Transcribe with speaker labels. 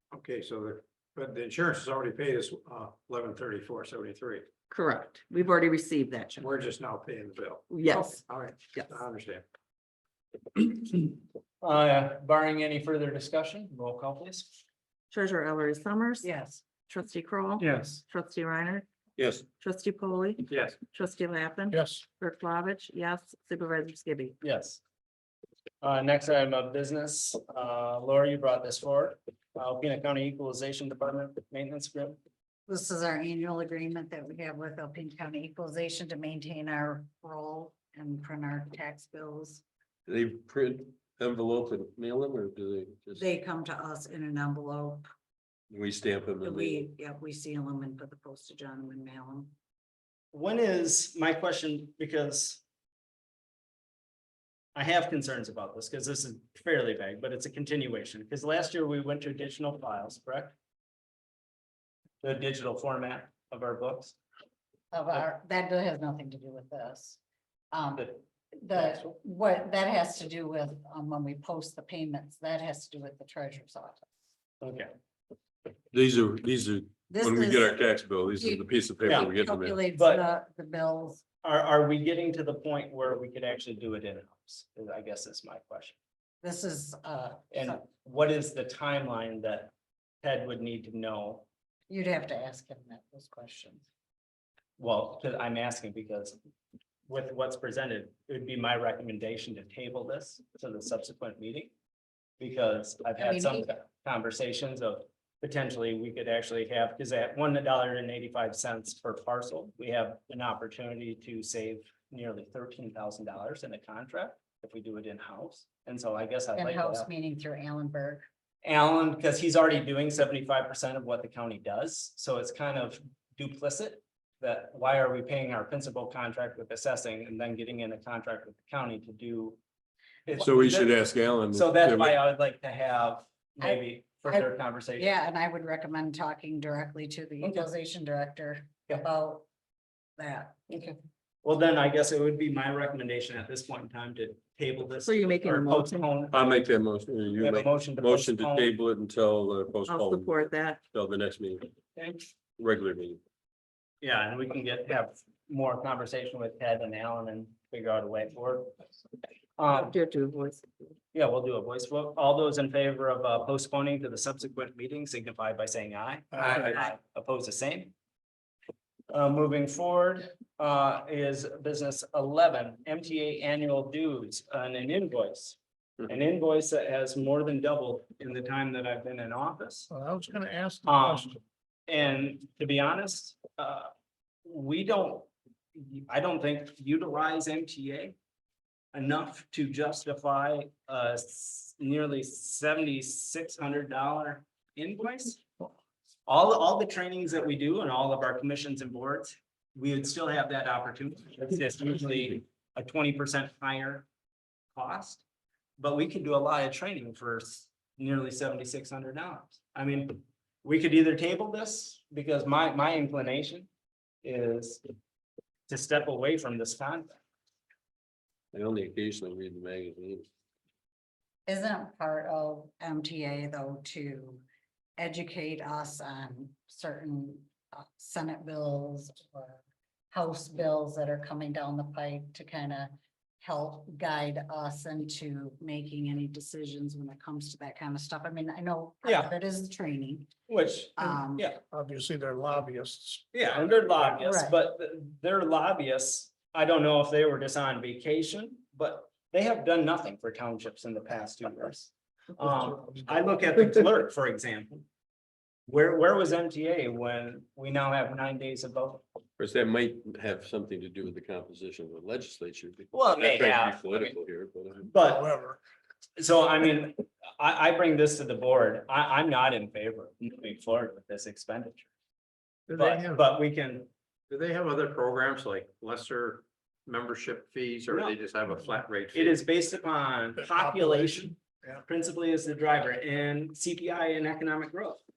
Speaker 1: Okay, so the, but the insurance has already paid us uh eleven thirty-four seventy-three.
Speaker 2: Correct. We've already received that check.
Speaker 1: We're just now paying the bill. Oh,
Speaker 2: Yes,
Speaker 1: All right,
Speaker 2: yes.
Speaker 1: I understand.
Speaker 3: Uh, barring any further discussion, roll call please.
Speaker 2: Treasurer Ellery Summers.
Speaker 3: Yes.
Speaker 2: Trustee Kroll,
Speaker 3: Yes.
Speaker 2: Trustee Reiner.
Speaker 4: Yes,
Speaker 2: Trustee Polly.
Speaker 1: Yes,
Speaker 2: Trustee Lappin.
Speaker 3: Yes.
Speaker 2: Clerk Flavich, yes. Supervisor Skibby.
Speaker 3: Yes. Uh, next item of business, uh, Laura, you brought this forward, uh, Alpena County Equalization Department Maintenance Group.
Speaker 5: This is our annual agreement that we have with Alpine County Equalization to maintain our role and print our tax bills.
Speaker 4: they print envelope and mail them, or do they just,
Speaker 5: They come to us in an envelope.
Speaker 4: we stamp them?
Speaker 5: that
Speaker 4: and they-
Speaker 5: We, yeah, we seal them and put the postage on them and mail them.
Speaker 3: When is my question, because I have concerns about this, because this is fairly vague, but it's a continuation, because last year we went to additional files, correct? The digital format of our books.
Speaker 5: Of our, that has nothing to do with this. Um,
Speaker 3: But-
Speaker 5: the, what, that has to do with, um, when we post the payments, that has to do with the treasurer's office.
Speaker 3: Okay,
Speaker 4: These are, these are,
Speaker 5: This
Speaker 4: when we get our
Speaker 5: is
Speaker 4: tax bill, these are the piece of paper we get from it.
Speaker 5: calculates
Speaker 3: But-
Speaker 5: the, the bills.
Speaker 3: are, are we getting to the point where we could actually do it in-house? Is- I guess that's my question.
Speaker 5: This is, uh,
Speaker 3: And
Speaker 5: so-
Speaker 3: what is the timeline that Ted would need to know?
Speaker 5: You'd have to ask him that, those questions.
Speaker 3: Well, 'cause I'm asking because with what's presented, it would be my recommendation to table this to the subsequent meeting. Because I've
Speaker 5: I
Speaker 3: had
Speaker 5: mean,
Speaker 3: some
Speaker 5: he-
Speaker 3: conversations of potentially we could actually have, because at one dollar and eighty-five cents per parcel, we have an opportunity to save nearly thirteen thousand dollars in a contract if we do it in-house. And so I guess I'd like to
Speaker 5: In-house
Speaker 3: have-
Speaker 5: meeting through Allenberg.
Speaker 3: Alan, because he's already doing seventy-five percent of what the county does, so it's kind of duplicit. That why are we paying our principal contract with assessing and then getting in a contract with the county to do? It's-
Speaker 4: So we should ask Alan.
Speaker 3: So that's
Speaker 4: can we-
Speaker 3: why I would like to have
Speaker 5: I-
Speaker 3: maybe further conversation.
Speaker 5: Yeah, and I would recommend talking directly to the
Speaker 3: Okay.
Speaker 5: equalization director
Speaker 3: Yeah.
Speaker 5: about that.
Speaker 3: Okay. Well, then I guess it would be my recommendation at this point in time to table this.
Speaker 2: So you're making a
Speaker 3: or
Speaker 2: motion?
Speaker 3: postpone-
Speaker 4: I'll make that motion. or You
Speaker 3: We have a
Speaker 4: make
Speaker 3: motion to.
Speaker 4: motion to
Speaker 3: postpone.
Speaker 4: table it until the
Speaker 2: I'll
Speaker 4: postpone,
Speaker 2: support that.
Speaker 4: till the next meeting,
Speaker 3: Thanks.
Speaker 4: regular meeting.
Speaker 3: Yeah, and we can get, have more conversation with Ted and Alan and figure out a way forward. Um,
Speaker 2: Dear to voice.
Speaker 3: yeah, we'll do a voice vote. All those in favor of uh, postponing to the subsequent meeting signify by saying aye.
Speaker 1: Aye.
Speaker 3: Oppose the same. Uh, moving forward, uh, is business eleven, MTA annual dues on an invoice. An invoice that has more than doubled in the time that I've been in office.
Speaker 6: Well, I was gonna ask the
Speaker 3: Um,
Speaker 6: question.
Speaker 3: and to be honest, uh, we don't, I don't think utilize MTA enough to justify a s- nearly seventy-six hundred dollar invoice. All, all the trainings that we do and all of our commissions and boards, we would still have that opportunity. It's just usually a twenty percent higher cost. But we can do a lot of training for s- nearly seventy-six hundred dollars. I mean, we could either table this, because my, my inclination is to step away from this contract.
Speaker 4: I only occasionally read the magazine.
Speaker 5: Isn't part of MTA though to educate us on certain uh, senate bills or house bills that are coming down the pike to kind of help guide us into making any decisions when it comes to that kind of stuff. I mean, I know part of it is the training.
Speaker 3: Which,
Speaker 5: Um,
Speaker 3: Mm, yeah,
Speaker 6: Obviously, they're lobbyists.
Speaker 3: yeah, and they're lobbyists,
Speaker 5: Right.
Speaker 3: but th- they're lobbyists. I don't know if they were just on vacation, but they have done nothing for townships in the past two years. Um, I look at the clerk, for example. Where, where was MTA when we now have nine days of voting?
Speaker 4: Of course, that might have something to do with the composition of the legislature.
Speaker 3: Well,
Speaker 4: Not trying to be Political here, but. uh,
Speaker 3: But
Speaker 6: However,
Speaker 3: So I mean, I, I bring this to the board. I, I'm not in favor of moving forward with this expenditure.
Speaker 6: do they
Speaker 3: But,
Speaker 6: have,
Speaker 3: but we can,
Speaker 1: do they have other programs like lesser membership fees or they just have a flat rate?
Speaker 3: it
Speaker 1: fee?
Speaker 3: is based upon population.
Speaker 6: yeah.
Speaker 3: Principally as the driver and CPI and economic growth.